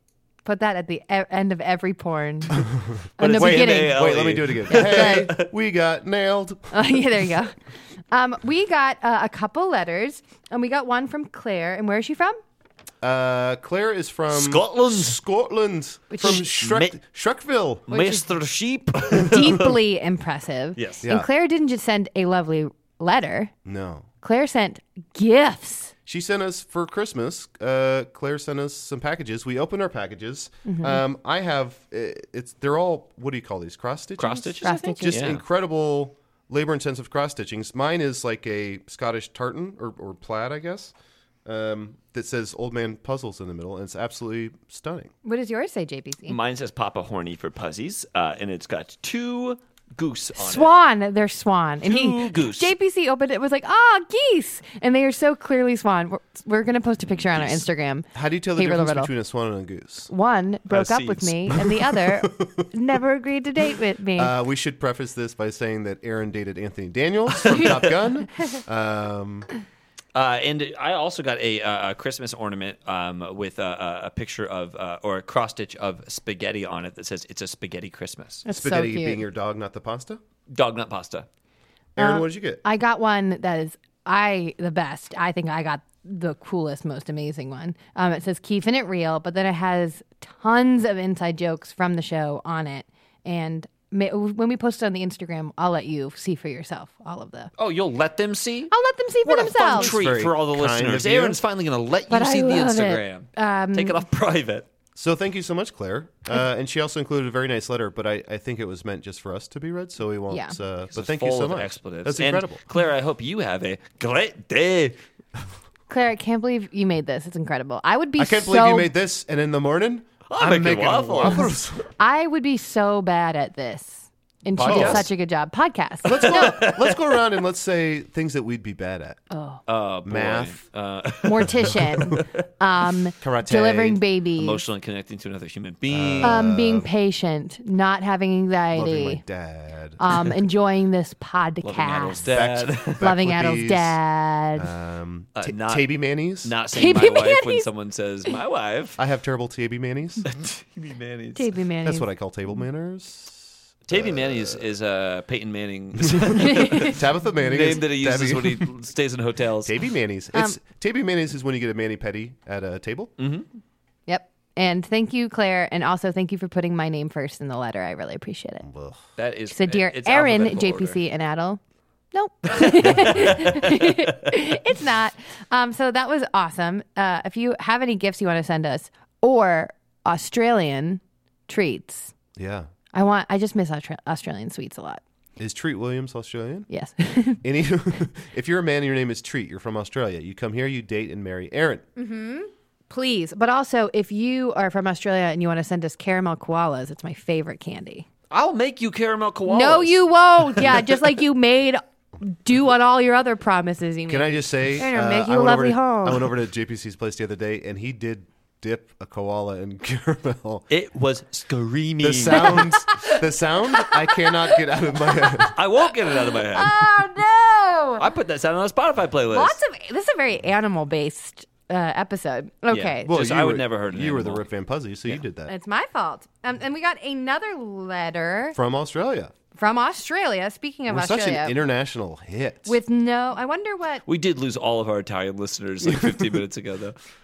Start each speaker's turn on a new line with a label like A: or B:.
A: Put that at the e- end of every porn.
B: But
A: In the
B: it's- Wait,
A: beginning.
C: uh,
B: they- wait, let me do it again. Hey, we got nailed.
A: Oh, yeah, there you go. Um, we got uh, a couple letters, and we got one from Claire. And where is she from?
B: Uh, Claire is from
D: Scotland.
B: Scotland. from Shrek, Shrekville.
A: Which is-
D: Mr. Sheep.
A: Deeply impressive.
B: Yes.
A: And
B: Yeah.
A: Claire didn't just send a lovely letter.
B: No.
A: Claire sent gifts.
B: She sent us for Christmas. Uh, Claire sent us some packages. We opened our packages.
D: Mm-hmm.
A: Mhm.
B: Um, I have uh, it's they're all what do you call these cross stitches?
D: Cross stitches, I think? Cross stitches.
B: Just
D: Yeah.
B: incredible labor intensive cross stitchings. Mine is like a Scottish tartan or, or plaid, I guess, um, that says "Old Man Puzzles" in the middle, and it's absolutely stunning.
A: What does yours say, JBC?
D: Mine says Papa Horny for Puzzies, uh, and it's got two goose on it.
A: Swan, they're swan, and he
D: Two goose.
A: JPC opened it was like ah geese, and they are so clearly swan. We're, we're gonna post a picture on our Instagram.
B: How do you tell the
A: Hey, riddle, riddle.
B: difference between a swan and a goose?
A: One broke up with
B: seeds.
A: me, and the other never agreed to date with me.
B: Uh, we should preface this by saying that Aaron dated Anthony Daniels from Top Gun. Um,
D: Uh, and I also got a, uh, a Christmas ornament um, with a, a, a picture of, uh, or a cross stitch of spaghetti on it that says it's a spaghetti Christmas.
B: spaghetti being your dog, not the pasta.
D: dog nut pasta.
B: Aaron,
A: Uh,
B: what did you get?
A: I got one that is I the best. I think I got the coolest, most amazing one. Um, it says keeping it real, but then it has tons of inside jokes from the show on it. And ma- when we post it on the Instagram, I'll let you see for yourself all of the.
D: Oh, you'll let them see?
A: I'll let them see for
D: what
A: themselves.
D: a fun treat
B: Very
D: for all the
B: kind
D: listeners.
B: of you.
D: Aaron's finally going to let you
A: But
D: see
A: I
D: the
A: love it.
D: Instagram.
A: Um,
D: Take it off private.
B: So thank you so much, Claire. Uh, and she also included a very nice letter, but I, I think it was meant just for us to be read, so we won't.
A: Yeah.
B: Uh,
D: This
B: but
D: is
B: thank you
D: full
B: so
D: of
B: much.
D: Expletives.
B: That's
D: And
B: incredible.
D: Claire, I hope you have a great day.
A: Claire, I can't believe you made this. It's incredible. I would be.
B: I can't
A: so,
B: believe you made this, and in the morning I'm,
D: making
B: making
D: waffles.
B: waffles.
A: I would be so bad at this, and she
B: Podcast?
A: did such a good job. Podcast.
B: let's go. let's go around and let's say things that we'd be bad at.
A: Oh.
D: Uh, boy.
B: Math.
D: Uh,
A: Mortician. Um,
D: Karate.
A: Delivering babies.
D: Emotional and connecting to another human being.
A: um, being patient, not having anxiety,
D: loving my
B: dad,
A: um, enjoying this
D: Loving Adol's
A: podcast,
D: dad.
A: loving Adol's dad.
B: Um,
D: Uh,
B: t-
D: not-
B: tabby mannies.
D: Not saying my
A: Baby
D: wife when
A: Manny's.
D: someone says my wife.
B: I have terrible tabby mannies.
D: Tabby Manny's.
A: Tabby Manny's.
B: That's what I call table manners.
D: Tabby Manny's is uh, Peyton Manning.
B: Tabitha Manning is
D: Name that he uses
B: Tabby.
D: when he stays in hotels.
B: Tabby Manny's.
A: Um,
B: It's tabby mannies is when you get a mani petty at a table. Mm-hmm.
A: Yep. And thank you, Claire, and also thank you for putting my name first in the letter. I really appreciate it.
D: That is.
A: She said, "Dear
D: it's
A: Aaron,
D: alphabetical
A: JPC, and Adel." Nope, it's not. Um, so that was awesome. Uh, if you have any gifts you want to send us or Australian treats,
B: Yeah.
A: I want. I just miss Austra- Australian sweets a lot.
B: Is Treat Williams Australian?
A: Yes.
B: Any, if you're a man and your name is Treat, you're from Australia. You come here, you date and marry Aaron.
A: Mm-hmm. Please. But also, if you are from Australia and you want to send us caramel koalas, it's my favorite candy.
D: I'll make you caramel koalas.
A: No, you won't. Yeah, just like you made do on all your other promises you made.
B: Can I just say,
A: Aaron,
B: uh,
A: make you
B: I
A: a
B: went over
A: lovely
B: to-
A: home.
B: I went over to JPC's place the other day, and he did dip a koala in caramel.
D: It was screaming.
B: The sound, the sound, I cannot get out of my head.
D: I won't get it out of my head.
A: Uh, Oh, no.
D: I put that sound on a Spotify playlist.
A: Lots of this is a very animal based uh, episode. Okay.
B: Well,
D: Just-
B: you
D: I would
B: were-
D: never hurt an
B: You were the
D: animal.
B: Rip Van Puzzy, so you did that
A: It's my fault. Um, and we got another letter
B: from Australia.
A: from Australia. Speaking of
B: We're such
A: Australia,
B: an international hit.
A: with no, I wonder what
D: We did lose all of our Italian listeners like 15 minutes ago, though.